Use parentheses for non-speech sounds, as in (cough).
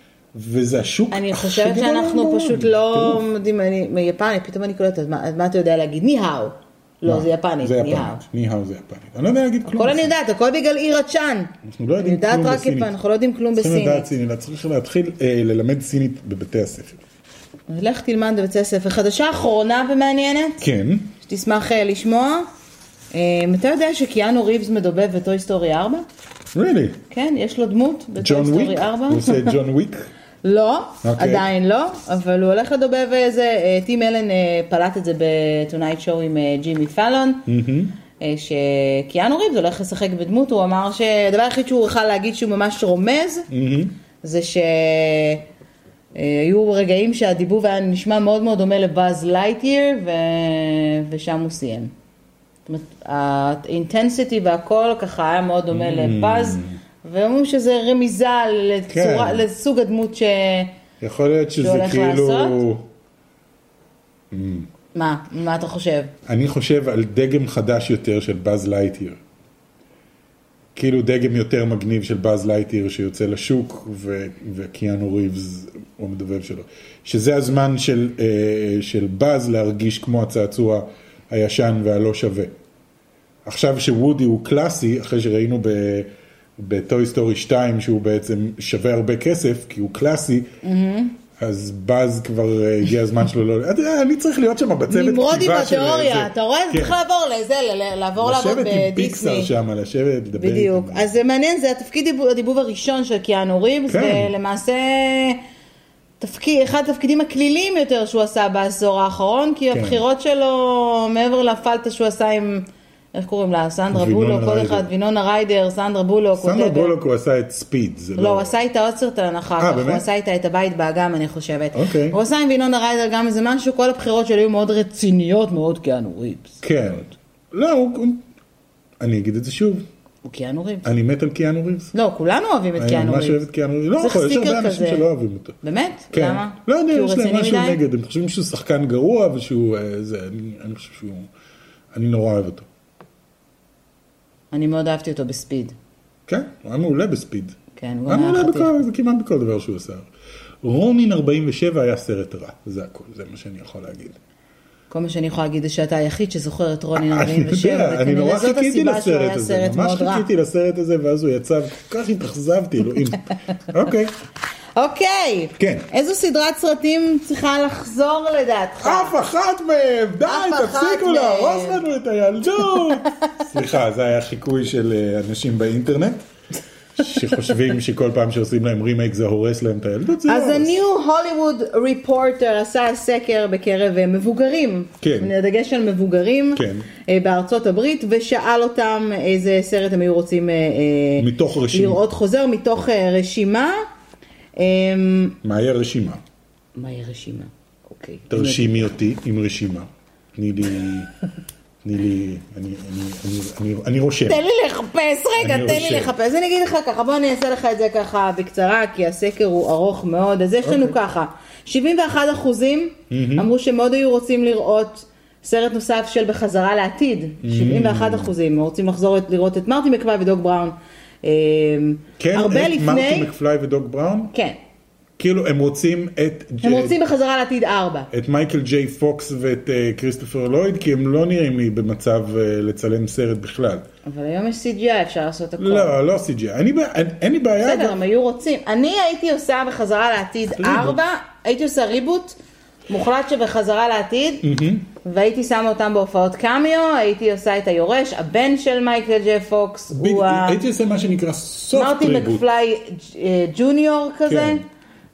וזה השוק אני הכי חושבת גדול שאנחנו בעולם. פשוט לא טירוף. יודעים, אני מיפנית, פתאום אני קולטת, אז מה- אז מה אתה יודע להגיד? ניהאו. לא, מה? זה יפנית, זה ניהאו. יפנית, ניהאו זה יפנית, אני לא יודע להגיד כלום. הכל אני יודעת, הכל בגלל עיר הצ'אן. אנחנו לא יודעים אני יודעת כלום רק בסינית. יפן, אנחנו לא יודעים כלום צריכים לדעת בסינית. סינית, צריך להתחיל אה, ללמד סינית בבתי הספר. אז לך תלמד בבית הספר. חדשה אחרונה ומעניינת, כן, שתשמח אה, לשמוע. אה, אתה יודע שקיאנו ריבס מדובב בטוי סטורי 4? really. כן, יש לו דמות בטוי ג'ון וויק, סטורי 4. הוא עושה את ג'ון (laughs) וויק, לא, okay. אוקיי. עדיין לא, אבל הוא הולך לדובב איזה, אה, טים אלן אה, פלט את זה ב-Tonight Show עם אה, ג'ימי פאלון, Mm. Mm-hmm, אה, שקיאנו ריבס הולך לשחק בדמות, הוא אמר שהדבר היחיד שהוא יכל להגיד שהוא ממש רומז, mm-hmm. זה שהיו רגעים שהדיבוב היה נשמע מאוד מאוד דומה לבאז לייטייר, ו... ושם הוא סיים. זאת אומרת, האינטנסיטי והכל ככה היה מאוד Mm. דומה לבאז, ואומרים שזה רמיזה לצורה, כן. לסוג הדמות ש... יכול להיות שזה שהולך כאילו, לעשות? מה? מה אתה חושב? אני חושב על דגם חדש יותר של באז לייטייר. כאילו דגם יותר מגניב של באז לייטיר שיוצא לשוק, ו- וקיאנו ריבס הוא המדובב שלו. שזה הזמן של, אה, של באז להרגיש כמו הצעצוע הישן והלא שווה. עכשיו שוודי הוא קלאסי, אחרי שראינו ב... בטוי סטורי 2 שהוא בעצם שווה הרבה כסף כי הוא קלאסי, Mm-hmm. אז באז כבר אה, הגיע הזמן שלו, לא... אתה יודע, אני צריך להיות שם בצוות כתיבה של... נמרוד עם זה. התיאוריה, אתה רואה? כן. צריך לעבור לזה, ל- לעבור לעבוד לשבת עם פיקסאר בדיסני. שם, לשבת, לדבר. בדיוק. איתם. אז זה מעניין, זה התפקיד דיבוב- הדיבוב הראשון של קיאנו ריבס, כן. זה למעשה תפקיד, אחד התפקידים הקלילים יותר שהוא עשה בעשור האחרון, כי כן. הבחירות שלו, מעבר לפלטה שהוא עשה עם, איך קוראים לה? סנדרה וינונה בולוק, כל ריידר. אחד, וינונה ריידר, סנדרה בולוק, סנדרה whatever. בולוק הוא עשה את ספיד, זה לא, הוא עשה איתה עוד סרטון אחר כך, הוא באמת? עשה איתה את הבית באגם אני חושבת. אוקיי. הוא עשה עם וינונה ריידר גם איזה משהו, כל הבחירות שלו היו מאוד רציניות, מאוד קיאנו ריבס. כן. לא, הוא... הוא- אני אגיד את זה שוב, הוא קיאנו ריבס. אני מת על קיאנו ריבס. לא, כולנו אוהבים את אה, אני קיאנו ממש אוהב ריבס. את קיאנו ריבס. לא צריך יכול, יש סטיקר הרבה אנשים כזה. שלא אוהבים אותו. באמת? כן. למה? לא יודע, כי הוא יש להם רציני משהו מדי? נגד, הם חושבים שהוא שחקן גרוע ושהוא... אה, זה, אני אני חושב שהוא... אני נורא אוהב אותו. אני מאוד אהבתי אותו בספיד. כן, הוא היה מעולה בספיד. כן, הוא הוא היה גם היה מעולה חתיך. לא בכל- כמעט בכל דבר שהוא עשה. רומין 47 היה סרט רע, זה הכל, זה מה שאני יכול להגיד. כל מה שאני יכולה להגיד זה שאתה היחיד שזוכר את רוני אני 47, יודע, אני נורא וכנראה זאת חיכיתי הסיבה שהוא לסרט היה הזה, סרט ממש מאוד רע. חיכיתי לסרט הזה, ואז הוא יצא, וכל כך התאכזבתי, (laughs) אלוהים. אוקיי, אוקיי. כן. איזו סדרת סרטים צריכה לחזור לדעתך? אף אחת מהם, די, אף אחת תפסיקו מהם. להרוס לנו את הילדות. (laughs) סליחה, זה היה חיקוי של אה, אנשים באינטרנט, שחושבים שכל פעם שעושים להם רימייק זה הורס להם את הילדות, זה לא אז הורס. ה-New Hollywood Reporter עשה סקר בקרב אה, מבוגרים, כן. דגש על מבוגרים כן. אה, בארצות הברית, ושאל אותם איזה סרט הם היו רוצים אה, אה, מתוך רשימה. לראות חוזר מתוך אה, רשימה. אה, מהי הרשימה? מהי רשימה? אוקיי. תרשימי אותי עם רשימה. תני לי, תני לי, אני- אני- אני- אני- אני רושם. תן לי לחפש, רגע, אני תן לי רושם. לחפש. אני אגיד לך ככה, בוא אני אעשה לך את זה ככה בקצרה, כי הסקר הוא ארוך מאוד. אז יש לנו אוקיי. ככה, 71 אחוזים אמרו שמאוד היו רוצים לראות סרט נוסף של בחזרה לעתיד. Mm. 71 אחוזים, רוצים לחזור את- לראות את מרטי מקווי ודוג בראון. אה, כן, הרבה את מרטי לפני, מקפליי ודוג בראון, כן, כאילו הם רוצים את, הם ג'י- רוצים בחזרה לעתיד 4. את מייקל ג'יי פוקס ואת אה, כריסטופר לויד, כי הם לא נראים לי במצב אה, לצלם סרט בכלל. אבל היום יש CGI, אפשר לעשות הכל. לא, לא סי.ג'י. אני ב- אין- אין לי בעיה. נכון. בסדר, אבל- הם היו רוצים. אני הייתי עושה בחזרה לעתיד ריבוט. 4, הייתי עושה ריבוט, מוחלט שבחזרה לעתיד, והייתי שמה אותם בהופעות קמיו, הייתי עושה את היורש, הבן של מייקל ג'י פוקס, ביג- הוא ה... הייתי עושה מה שנקרא סופט מרטי ריבוט. מקפליי אה, ג'וניור כזה. אה, כן.